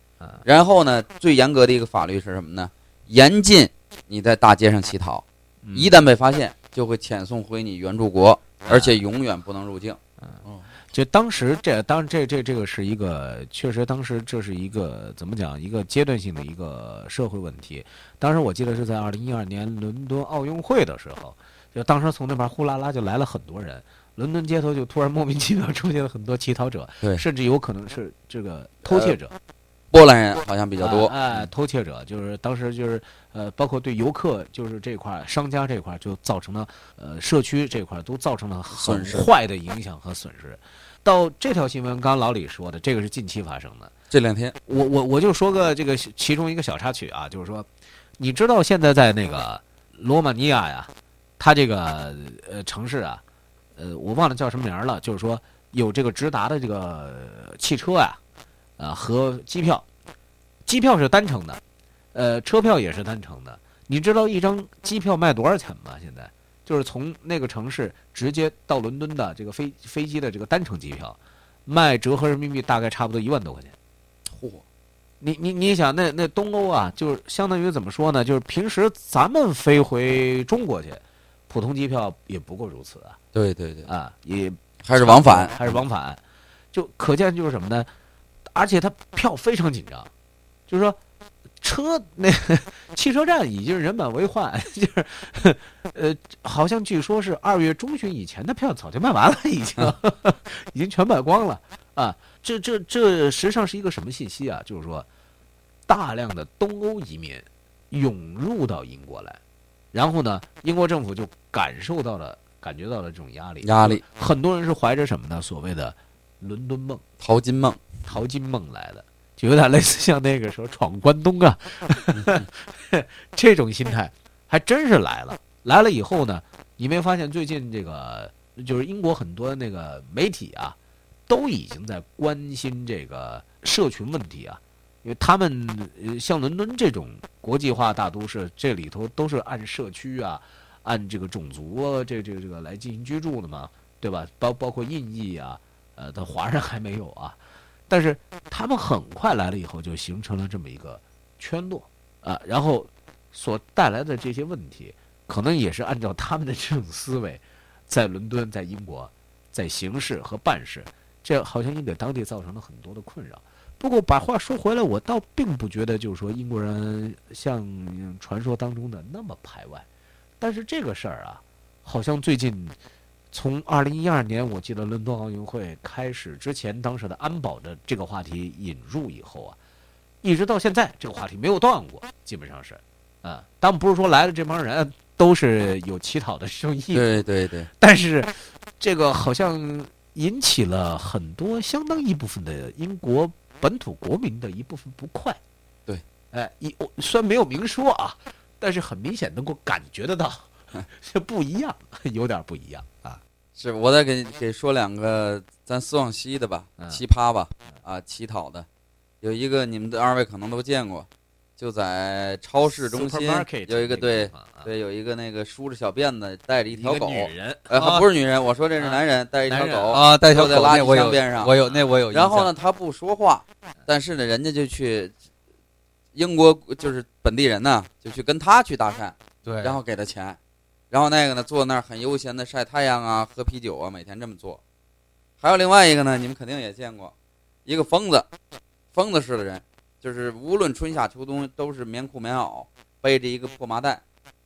然后呢，最严格的一个法律是什么呢？严禁你在大街上乞讨，嗯一旦被发现，就会遣送回你原住国，而且永远不能入境。就当时这当然这这这个是一个确实当时这是一个怎么讲一个阶段性的一个社会问题。当时我记得是在二零一二年伦敦奥运会的时候，就当时从那边呼啦啦就来了很多人，伦敦街头就突然莫名其妙出现了很多乞讨者，对甚至有可能是这个偷窃者。波兰人好像比较多，哎，哎偷窃者就是当时就是呃，包括对游客就是这块儿商家这块儿就造成了呃社区这块儿都造成了很坏的影响和损失。到这条新闻，刚刚老李说的，这个是近期发生的。这两天我我我就说个这个其中一个小插曲啊，就是说，你知道现在在那个罗马尼亚呀，它这个呃城市啊，呃我忘了叫什么名儿了，就是说有这个直达的这个汽车呀，啊和机票，机票是单程的，呃车票也是单程的。你知道一张机票卖多少钱吗？现在就是从那个城市直接到伦敦的这个飞飞机的这个单程机票，卖折合人民币大概差不多一万多块钱。嚯，你你你想，那那东欧啊，就是相当于怎么说呢？就是平时咱们飞回中国去，普通机票也不过如此啊对对对，啊，也还是往返，还是往返，就可见就是什么呢？而且他票非常紧张，就是说车那 汽车站已经人满为患，就是 呃，好像据说是二月中旬以前的票早就卖完了，已经已经全卖光了啊！这这这实际上是一个什么信息啊？就是说，大量的东欧移民涌入到英国来，然后呢，英国政府就感受到了、感觉到了这种压力，压力，很多人是怀着什么呢？所谓的伦敦梦、淘金梦，淘金梦来的，就有点类似像那个时候闯关东啊，这种心态还真是来了。来了以后呢，你没发现最近这个就是英国很多那个媒体啊，都已经在关心这个社群问题啊，因为他们呃像伦敦这种国际化大都市，这里头都是按社区啊，按这个种族啊，这这这个来进行居住的嘛，对吧？包包括印裔啊，呃，的华人还没有啊，但是他们很快来了以后，就形成了这么一个圈落啊，然后所带来的这些问题，可能也是按照他们的这种思维，在伦敦、在英国，在行事和办事，这好像也给当地造成了很多的困扰。不过把话说回来，我倒并不觉得就是说英国人像传说当中的那么排外，但是这个事儿啊，好像最近从二零一二年，我记得伦敦奥运会开始之前，当时的安保的这个话题引入以后啊，一直到现在，这个话题没有断过，基本上是，啊，当然不是说来了这帮人都是有乞讨的生意，对对对，但是这个好像引起了很多相当一部分的英国本土国民的一部分不快。对，哎，一我虽然没有明说啊，但是很明显能够感觉得到，这不一样，有点不一样啊。是我再给给说两个咱斯旺西的吧，嗯。奇葩吧，啊，乞讨的，有一个你们的二位可能都见过，就在超市中心 Supermarket 有一个对地方啊对有一个那个梳着小辫子带着一一个条狗，女人，呃，啊不是女人，我说这是男人，带一条男人狗，啊，带条狗坐在垃圾那我有箱边上我有那我有印象。然后呢，他不说话，但是呢，人家就去英国，就是本地人呢，就去跟他去搭讪，对，然后给他钱，然后那个呢，坐那儿很悠闲的晒太阳啊，喝啤酒啊，每天这么做。还有另外一个呢，你们肯定也见过，一个疯子，疯子似的人，就是无论春夏秋冬都是棉裤棉袄，背着一个破麻袋，